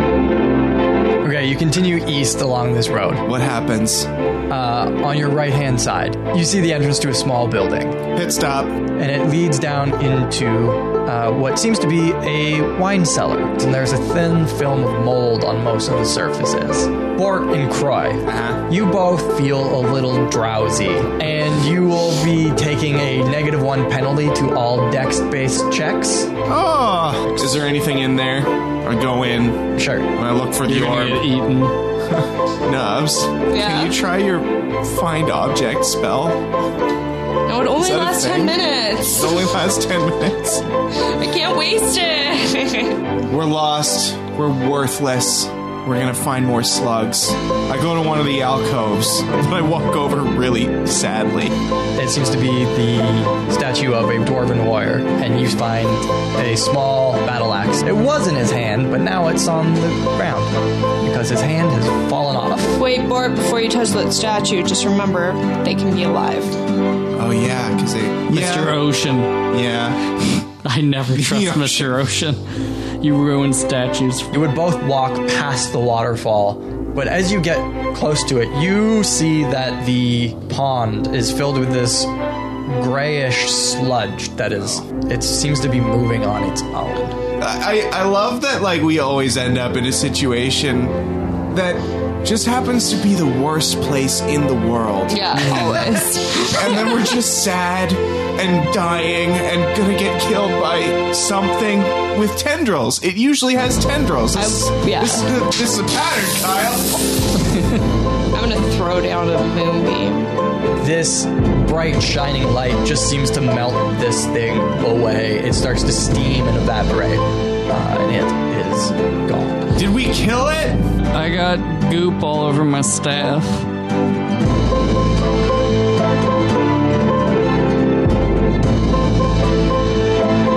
Okay, you continue east along this road. What happens? Uh, on your right hand side, you see the entrance to a small building, Pit stop. and it leads down into uh, what seems to be a wine cellar. And there's a thin film of mold on most of the surfaces. Bort and Croy, you both feel a little drowsy, and you will be taking a negative one penalty to all dex based checks. Oh, is there anything in there? I go in and Sure. I look for the You're gonna orb. get eaten. Nubs. Can you try your find object spell? No, it only that a lasts thing? 10 minutes. It only lasts ten minutes. I can't waste it. We're lost. We're worthless. We're gonna find more slugs. I go to one of the alcoves, but I walk over really sadly. It seems to be the statue of a dwarven warrior, and you find a small battle axe. It was in his hand, but now it's on the ground because his hand has fallen off. Wait, Bort, before you touch that statue, just remember they can be alive. Oh yeah, because they Mr. yeah, Ocean. yeah. I never trust Yeah. Mr. Ocean. You ruin statues. You would both walk past the waterfall, but as you get close to it, you see that the pond is filled with this grayish sludge that is, it seems to be moving on its own. I, I love that like we always end up in a situation that just happens to be the worst place in the world. Yeah, always. and then we're just sad and dying and gonna get killed by something with tendrils. It usually has tendrils. This, I- yeah. this, this is a pattern, Kyle. I'm gonna throw down a moonbeam. this bright shining light just seems to melt this thing away. It starts to steam and evaporate, uh, and it is gone. Did we kill it? I got goop all over my staff.